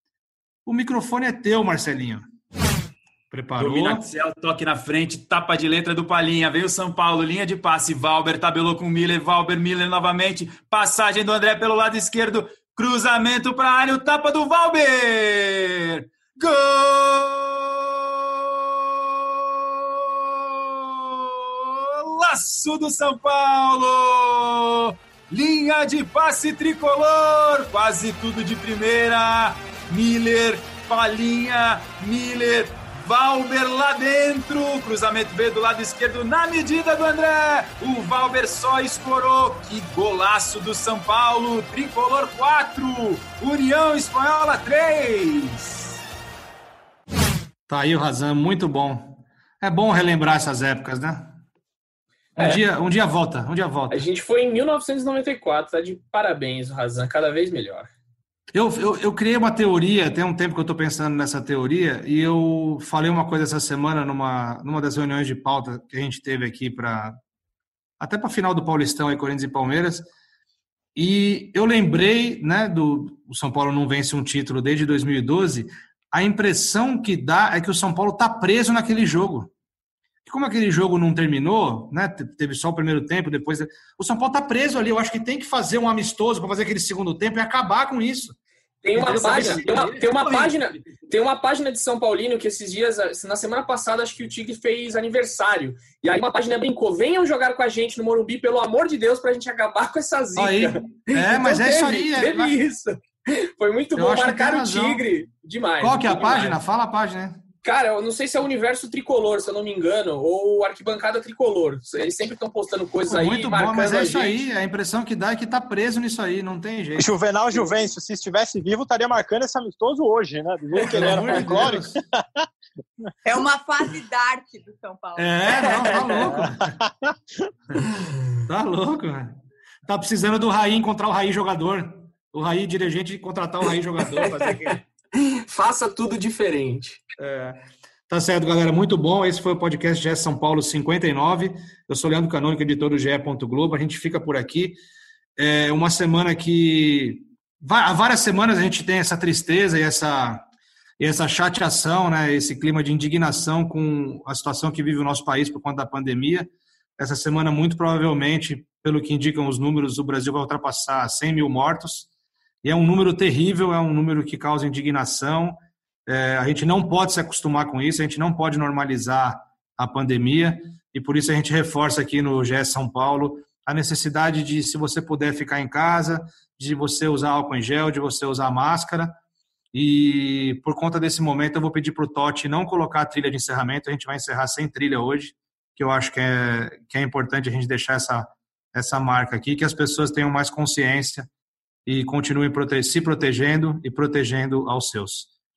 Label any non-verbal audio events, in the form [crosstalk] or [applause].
O microfone é teu, Marcelinho. Preparou. Domina Axel, toque na frente, tapa de letra do Palinha. Veio São Paulo, linha de passe. Valber tabelou com Miller. Valber, Miller novamente. Passagem do André pelo lado esquerdo. Cruzamento para a área. O tapa do Valber. Golaço do São Paulo. Linha de passe tricolor. Quase tudo de primeira. Miller, Palinha, Miller Valber lá dentro. Cruzamento veio do lado esquerdo na medida do André. O Valber só escorou. Que golaço do São Paulo. Tricolor 4, União Espanhola 3. Tá aí o Razan, muito bom. É bom relembrar essas épocas, né? Um, é. dia, um dia volta, um dia volta. A gente foi em 1994, tá de parabéns, o Razan, cada vez melhor. Eu, eu, eu, criei uma teoria, tem um tempo que eu estou pensando nessa teoria, e eu falei uma coisa essa semana numa, numa das reuniões de pauta que a gente teve aqui para. até para a final do Paulistão aí, Corinthians e Palmeiras. E eu lembrei, né, do o São Paulo não vence um título desde 2012. A impressão que dá é que o São Paulo está preso naquele jogo. E como aquele jogo não terminou, né, teve só o primeiro tempo, depois. O São Paulo está preso ali. Eu acho que tem que fazer um amistoso para fazer aquele segundo tempo e acabar com isso. Tem uma, página, tem, uma, tem uma página, tem uma página de São Paulino que esses dias, na semana passada, acho que o Tigre fez aniversário. E aí uma página brincou: venham jogar com a gente no Morumbi, pelo amor de Deus, pra gente acabar com essa zica. Aí, é, [laughs] mas então, é teve, isso aí. É, teve é, isso. Foi muito bom marcar o Tigre. Demais. Qual que é a demais. página? Fala a página. Cara, eu não sei se é o Universo Tricolor, se eu não me engano, ou Arquibancada Tricolor. Eles sempre estão postando coisas aí. Muito bom, mas é isso aí. A impressão que dá é que tá preso nisso aí, não tem jeito. Juvenal Juvencio, se estivesse vivo, estaria marcando esse amistoso hoje, né? Do jeito que ele era folclórico. É uma fase dark do São Paulo. É, não, tá louco. tá louco, velho. Tá precisando do Raí encontrar o Raí jogador. O Raí dirigente contratar o Raí jogador. Fazer [laughs] Faça tudo diferente. É. Tá certo, galera. Muito bom. Esse foi o podcast GE São Paulo 59. Eu sou Leandro Canônico, editor do GE. Globo. A gente fica por aqui. É uma semana que. Há várias semanas a gente tem essa tristeza e essa, e essa chateação, né? esse clima de indignação com a situação que vive o nosso país por conta da pandemia. Essa semana, muito provavelmente, pelo que indicam os números, o Brasil vai ultrapassar 100 mil mortos. E é um número terrível, é um número que causa indignação. É, a gente não pode se acostumar com isso, a gente não pode normalizar a pandemia, e por isso a gente reforça aqui no GS São Paulo a necessidade de, se você puder ficar em casa, de você usar álcool em gel, de você usar máscara. E por conta desse momento, eu vou pedir para o Totti não colocar a trilha de encerramento, a gente vai encerrar sem trilha hoje, que eu acho que é, que é importante a gente deixar essa, essa marca aqui, que as pessoas tenham mais consciência e continuem prote se protegendo e protegendo aos seus.